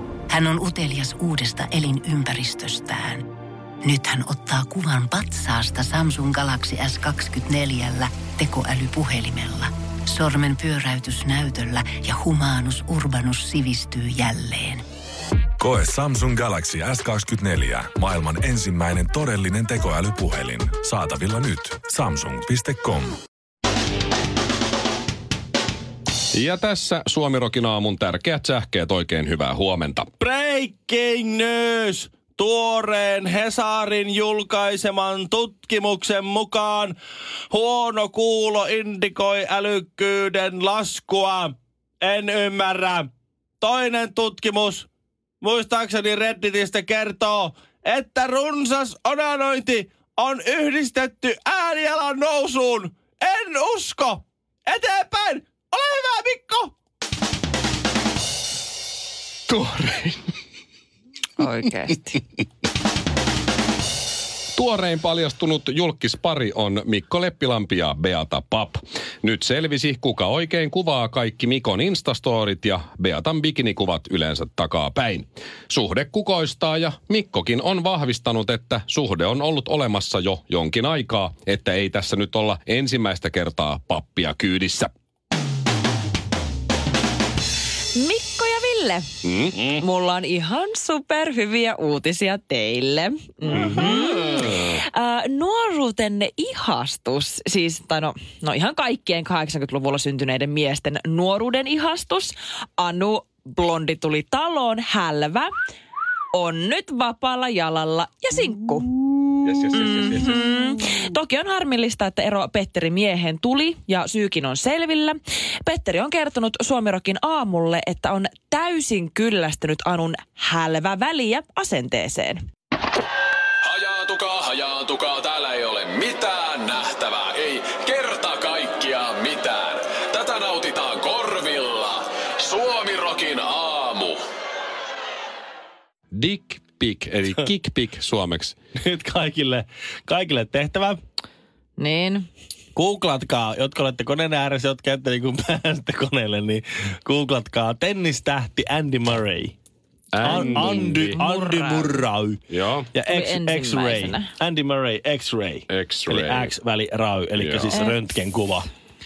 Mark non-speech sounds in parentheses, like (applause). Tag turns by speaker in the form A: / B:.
A: Hän on utelias uudesta elinympäristöstään. Nyt hän ottaa kuvan patsaasta Samsung Galaxy S24 tekoälypuhelimella. Sormen pyöräytys näytöllä ja humanus urbanus sivistyy jälleen.
B: Koe Samsung Galaxy S24. Maailman ensimmäinen todellinen tekoälypuhelin. Saatavilla nyt. Samsung.com.
C: Ja tässä Suomirokin aamun tärkeät sähkeet. Oikein hyvää huomenta.
D: Breaking news! Tuoreen Hesarin julkaiseman tutkimuksen mukaan huono kuulo indikoi älykkyyden laskua. En ymmärrä. Toinen tutkimus, muistaakseni Redditistä kertoo, että runsas onanointi on yhdistetty äänialan nousuun. En usko! Eteenpäin! Ole hyvä, Mikko!
C: Tuorein.
E: Oikeesti.
C: Tuorein paljastunut julkispari on Mikko Leppilampi ja Beata Pap. Nyt selvisi, kuka oikein kuvaa kaikki Mikon instastorit ja Beatan bikinikuvat yleensä takapäin. Suhde kukoistaa ja Mikkokin on vahvistanut, että suhde on ollut olemassa jo jonkin aikaa, että ei tässä nyt olla ensimmäistä kertaa pappia kyydissä.
E: Mikko ja Ville, mm-hmm. mulla on ihan superhyviä uutisia teille. Mm-hmm. Äh, nuoruutenne ihastus, siis tai no, no ihan kaikkien 80-luvulla syntyneiden miesten nuoruuden ihastus. Anu Blondi tuli taloon, hälvä, on nyt vapaalla jalalla ja sinkku.
C: Yes, yes, yes, yes,
D: Mm-hmm.
C: yes, yes.
E: Mm. Toki on harmillista, että ero Petteri miehen tuli ja syykin on selvillä. Petteri on kertonut Suomirokin aamulle, että on täysin kyllästynyt Anun hälvä väliä asenteeseen.
F: Hajaantukaa, hajaantukaa, täällä ei ole mitään nähtävää, ei kerta kaikkiaan mitään. Tätä nautitaan korvilla. Suomirokin aamu.
C: Dick pic, (laughs) eli kick pic suomeksi.
D: Nyt kaikille, kaikille tehtävä.
E: Niin.
D: Googlatkaa, jotka olette koneen ääressä, jotka ette niin (laughs) kuin pääsette koneelle, niin googlatkaa tennistähti Andy Murray. Andy, Andy, Andy Murray.
C: Joo.
D: Ja
E: Tuli
D: X, X-ray.
E: ensimmäisenä.
D: Andy Murray, X-ray.
C: X-ray.
D: Eli X-väli Ray, eli
C: Joo.
D: siis röntgenkuva.